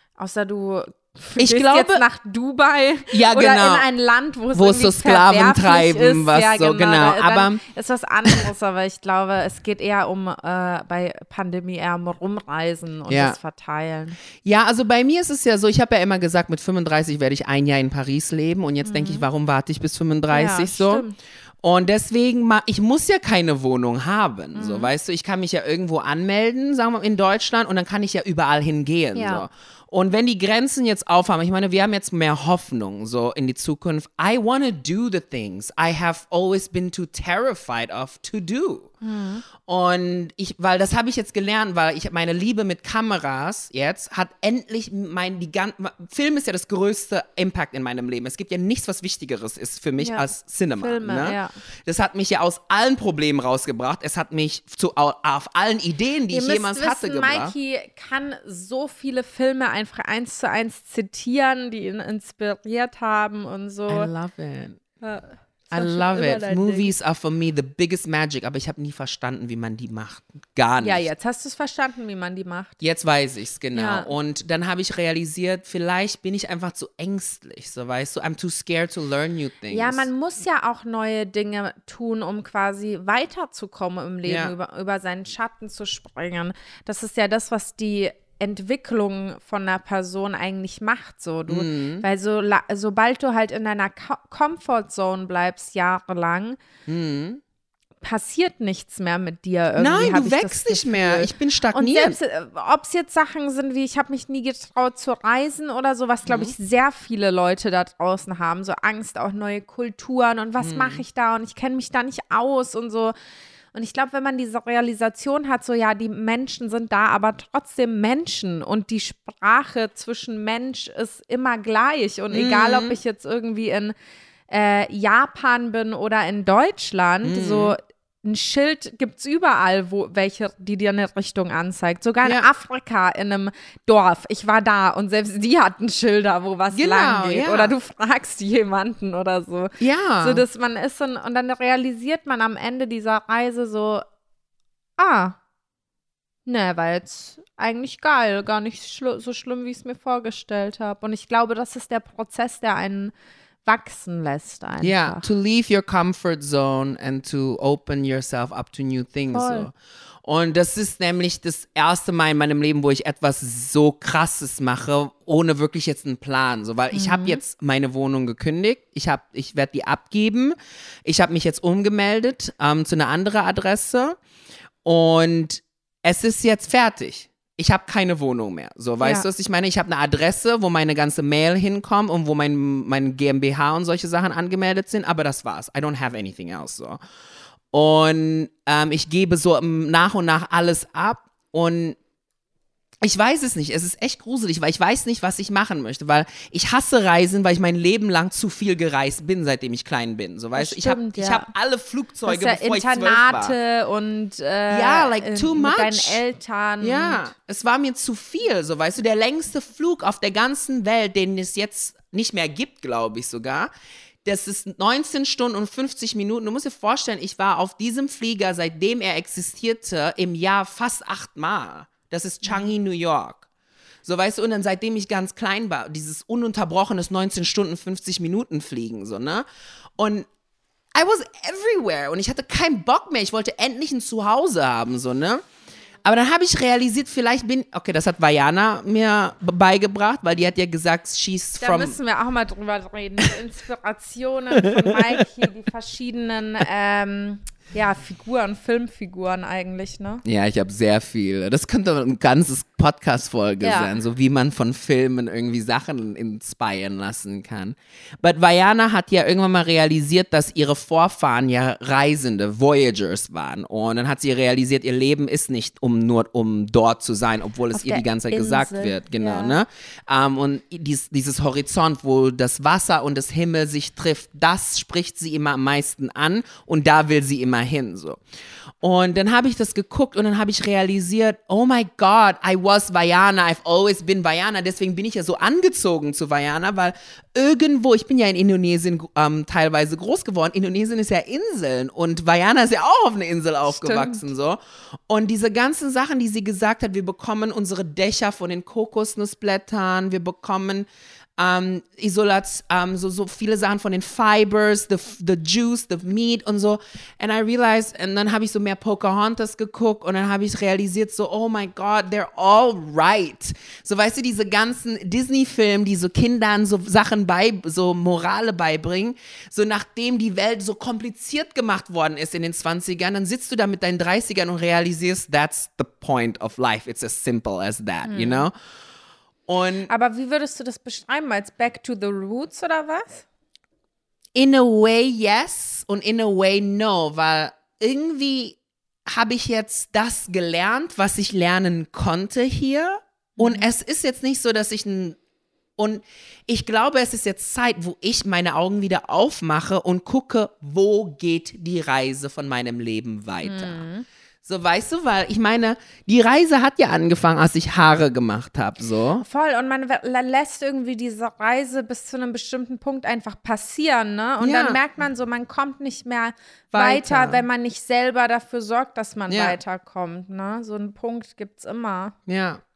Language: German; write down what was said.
außer du Ich glaube- jetzt nach Dubai Ja, oder genau. in ein Land, wo es Wo es so Sklaven treiben, ist. was ja, so, genau, dann aber- ist was anderes, aber ich glaube, es geht eher um äh, bei Pandemie eher um Rumreisen und Ja. das Verteilen. ja, also bei mir ist es ja so, ich habe ja immer gesagt, mit 35 werde ich ein Jahr in Paris leben und jetzt denke ich, warum warte ich bis 35 Mhm. Ja, so? stimmt. Und deswegen, ich muss ja keine Wohnung haben, Mhm. so, weißt du, ich kann mich ja irgendwo anmelden, sagen wir mal, in Deutschland und dann kann ich ja überall hingehen, Ja. so. Und wenn die Grenzen jetzt aufhaben, ich meine, wir haben jetzt mehr Hoffnung so in die Zukunft. I want to do the things I have always been too terrified of to do. Und ich, weil das habe ich jetzt gelernt, weil ich meine Liebe mit Kameras jetzt hat endlich mein die gan- Film ist ja das größte Impact in meinem Leben. Es gibt ja nichts, was wichtigeres ist für mich Ja. als Cinema. Filme, ne? ja. Das hat mich ja aus allen Problemen rausgebracht. Es hat mich zu au- auf allen Ideen, die Ihr ich jemals wissen, hatte, gebracht. Mikey kann so viele Filme einfach eins zu eins zitieren, die ihn inspiriert haben und so. I love it. Ja, I love it. Movies are for me the biggest magic, aber ich habe nie verstanden, wie man die macht. Gar nicht. Ja, jetzt hast du es verstanden, wie man die macht. Jetzt weiß ich's genau. Ja. Und dann habe ich realisiert, vielleicht bin ich einfach zu ängstlich, so weißt du. I'm too scared to learn new things. Ja, man muss ja auch neue Dinge tun, um quasi weiterzukommen im Leben, Ja. über, über seinen Schatten zu springen. Das ist ja das, was die Entwicklung von einer Person eigentlich macht, so du, Mhm. weil so sobald du halt in deiner Co Comfortzone bleibst jahrelang, passiert nichts mehr mit dir. Irgendwie Mhm. Nein, du wächst nicht mehr. Ich bin stagniert. selbst, ob es jetzt Sachen sind wie, ich habe mich nie getraut zu reisen oder so, was, Mhm. glaube ich, sehr viele Leute da draußen haben, so Angst auf neue Kulturen und Mhm. was mache ich da und ich kenne mich da nicht aus und so. Und ich glaube, wenn man diese Realisation hat, so ja, die Menschen sind da, aber trotzdem Menschen und die Sprache zwischen Mensch ist immer gleich. Und egal, Mhm. ob ich jetzt irgendwie in äh, Japan bin oder in Deutschland, Mhm. so ein Schild gibt es überall, wo welche, die dir eine Richtung anzeigt. Sogar in Ja. Afrika in einem Dorf. Ich war da und selbst die hatten Schilder, wo was Genau, lang geht. ja. Oder du fragst jemanden oder so. Ja. So, dass man ist ein- und dann realisiert man am Ende dieser Reise so, ah, ne, war jetzt eigentlich geil, gar nicht schlu so schlimm, wie ich es mir vorgestellt habe. Und ich glaube, das ist der Prozess, der einen wachsen lässt einfach. Ja, to leave your comfort zone and to open yourself up to new things. Voll. So. Und das ist nämlich das erste Mal in meinem Leben, wo ich etwas so krasses mache, ohne wirklich jetzt einen Plan. So, weil ich habe jetzt meine Wohnung gekündigt, ich, hab- ich werde die abgeben, ich habe mich jetzt umgemeldet ähm, zu einer anderen Adresse und es ist jetzt fertig. Ich habe keine Wohnung mehr. So, weißt Ja. du, was ich meine? Ich habe eine Adresse, wo meine ganze Mail hinkommt und wo mein, mein GmbH und solche Sachen angemeldet sind, aber das war's. I don't have anything else. So. Und ähm, ich gebe so ähm, nach und nach alles ab und ich weiß es nicht. Es ist echt gruselig, weil ich weiß nicht, was ich machen möchte, weil ich hasse Reisen, weil ich mein Leben lang zu viel gereist bin, seitdem ich klein bin. So, weißt du, ich habe stimmt, ich ja. hab alle Flugzeuge, ja bevor ich. Internate und äh, Ja, like in- too mit deinen much. Eltern. Ja, es war mir zu viel, so weißt du, der längste Flug auf der ganzen Welt, den es jetzt nicht mehr gibt, glaube ich sogar. Das ist 19 Stunden und 50 Minuten. Du musst dir vorstellen, ich war auf diesem Flieger, seitdem er existierte, im Jahr fast achtmal. Das ist Changi, New York. So, weißt du, und dann seitdem ich ganz klein war, dieses ununterbrochenes 19 Stunden, 50 Minuten Fliegen, so, ne? Und I was everywhere und ich hatte keinen Bock mehr. Ich wollte endlich ein Zuhause haben, so, ne? Aber dann habe ich realisiert, vielleicht bin, okay, das hat Vajana mir be- beigebracht, weil die hat ja gesagt, she's Da from, müssen wir auch mal drüber reden. Die Inspirationen von Mikey, die verschiedenen ähm, ja, Figuren, Filmfiguren eigentlich, ne? Ja, ich habe sehr viel. Das könnte ein ganzes Podcast-Folge Ja. sein, so wie man von Filmen irgendwie Sachen inspirieren lassen kann. But Vajana hat ja irgendwann mal realisiert, dass ihre Vorfahren ja Reisende, Voyagers waren. Und dann hat sie realisiert, ihr Leben ist nicht um nur um dort zu sein, obwohl es Auf ihr die ganze Zeit gesagt Insel, wird. Genau, ja. ne? Ähm, und dies, dieses Horizont, wo das Wasser und das Himmel sich trifft, das spricht sie immer am meisten an und da will sie immer hin. So. Und dann habe ich das geguckt und dann habe ich realisiert, oh my God, I was Vajana, I've always been Vajana. Deswegen bin ich ja so angezogen zu Vajana, weil irgendwo, ich bin ja in Indonesien ähm, teilweise groß geworden. Indonesien ist ja Inseln und Vajana ist ja auch auf einer Insel aufgewachsen. So. Und diese ganzen Sachen, die sie gesagt hat, wir bekommen unsere Dächer von den Kokosnussblättern, wir bekommen ähm, Isolat, ähm, so, so viele Sachen von den Fibers, the, the Juice, the Meat und so. And I realized, und dann habe ich so mehr Pocahontas geguckt und dann habe ich realisiert, so, oh my God, they're all right. So, weißt du, diese ganzen Disney-Filme, die so Kindern so Sachen bei, so Morale beibringen, so nachdem die Welt so kompliziert gemacht worden ist in den 20ern, dann sitzt du da mit deinen 30ern und realisierst, that's the point of life. It's as simple as that, you know? Und Aber wie würdest du das beschreiben? Als Back to the Roots oder was? In a way yes und in a way no, weil irgendwie habe ich jetzt das gelernt, was ich lernen konnte hier. Und es ist jetzt nicht so, dass ich ein und ich glaube, es ist jetzt Zeit, wo ich meine Augen wieder aufmache und gucke, wo geht die Reise von meinem Leben weiter. So, weißt du, weil ich meine, die Reise hat ja angefangen, als ich Haare gemacht habe, so. Voll, und man lässt irgendwie diese Reise bis zu einem bestimmten Punkt einfach passieren, ne? Und Ja. dann merkt man so, man kommt nicht mehr Weiter. weiter, wenn man nicht selber dafür sorgt, dass man Ja. weiterkommt, ne? So einen Punkt gibt's immer. Ja.